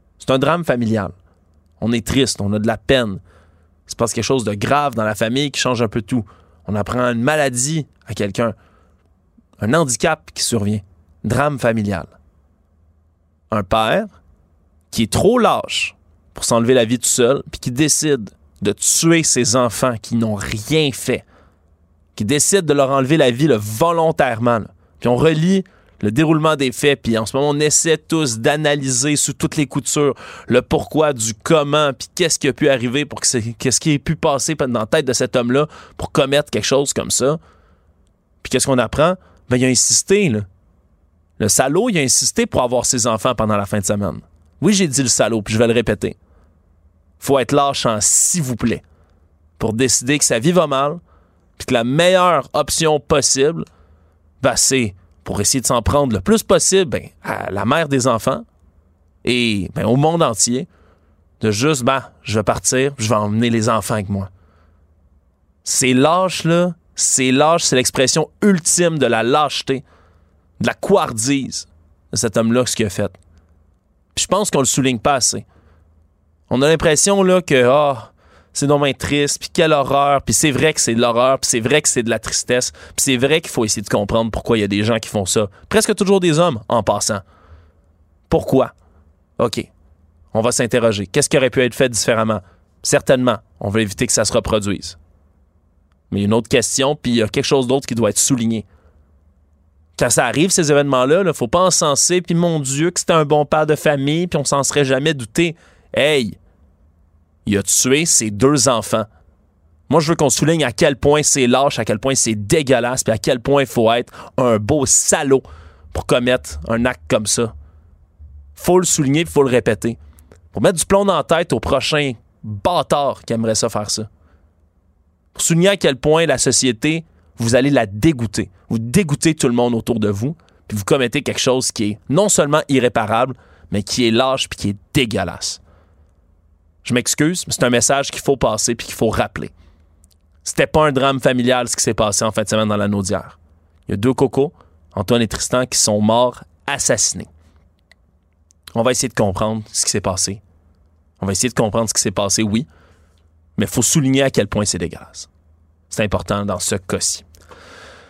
c'est un drame familial. On est triste, on a de la peine. Il se passe quelque chose de grave dans la famille qui change un peu tout. On apprend une maladie à quelqu'un, un handicap qui survient. Drame familial. Un père qui est trop lâche pour s'enlever la vie tout seul, puis qui décide de tuer ses enfants qui n'ont rien fait, qui décide de leur enlever la vie volontairement. Puis on relit le déroulement des faits, puis en ce moment, on essaie tous d'analyser sous toutes les coutures le pourquoi du comment, puis qu'est-ce qui a pu arriver pour que qu'est-ce qui ait pu passer dans la tête de cet homme-là pour commettre quelque chose comme ça. Puis qu'est-ce qu'on apprend? Ben, il a insisté, là. Le salaud, il a insisté pour avoir ses enfants pendant la fin de semaine. Oui, j'ai dit le salaud, puis je vais le répéter. Faut être lâchant, s'il vous plaît, pour décider que sa vie va mal, puis que la meilleure option possible, ben, c'est pour essayer de s'en prendre le plus possible ben, à la mère des enfants et ben, au monde entier, de juste, ben, je vais partir, je vais emmener les enfants avec moi. C'est lâche, là. C'est lâche, c'est l'expression ultime de la lâcheté, de la couardise de cet homme-là, ce qu'il a fait. Puis je pense qu'on le souligne pas assez. On a l'impression, là, que, ah, c'est non triste, puis quelle horreur, puis c'est vrai que c'est de l'horreur, puis c'est vrai que c'est de la tristesse, puis c'est vrai qu'il faut essayer de comprendre pourquoi il y a des gens qui font ça. Presque toujours des hommes, en passant. Pourquoi? OK. On va s'interroger. Qu'est-ce qui aurait pu être fait différemment? Certainement, on veut éviter que ça se reproduise. Mais il y a une autre question, puis il y a quelque chose d'autre qui doit être souligné. Quand ça arrive, ces événements-là, il ne faut pas encenser, puis mon Dieu, que c'était un bon père de famille, puis on s'en serait jamais douté. Hey, il a tué ses deux enfants. Moi, je veux qu'on souligne à quel point c'est lâche, à quel point c'est dégueulasse, puis à quel point il faut être un beau salaud pour commettre un acte comme ça. Faut le souligner, il faut le répéter. Pour mettre du plomb dans la tête au prochain bâtard qui aimerait ça faire ça. Pour souligner à quel point la société, vous allez la dégoûter. Vous dégoûtez tout le monde autour de vous, puis vous commettez quelque chose qui est non seulement irréparable, mais qui est lâche puis qui est dégueulasse. Je m'excuse, mais c'est un message qu'il faut passer puis qu'il faut rappeler. C'était pas un drame familial ce qui s'est passé en fin de semaine dans la Naudière. Il y a deux cocos, Antoine et Tristan, qui sont morts assassinés. On va essayer de comprendre ce qui s'est passé. On va essayer de comprendre ce qui s'est passé, oui, mais il faut souligner à quel point c'est dégueulasse. C'est important dans ce cas-ci.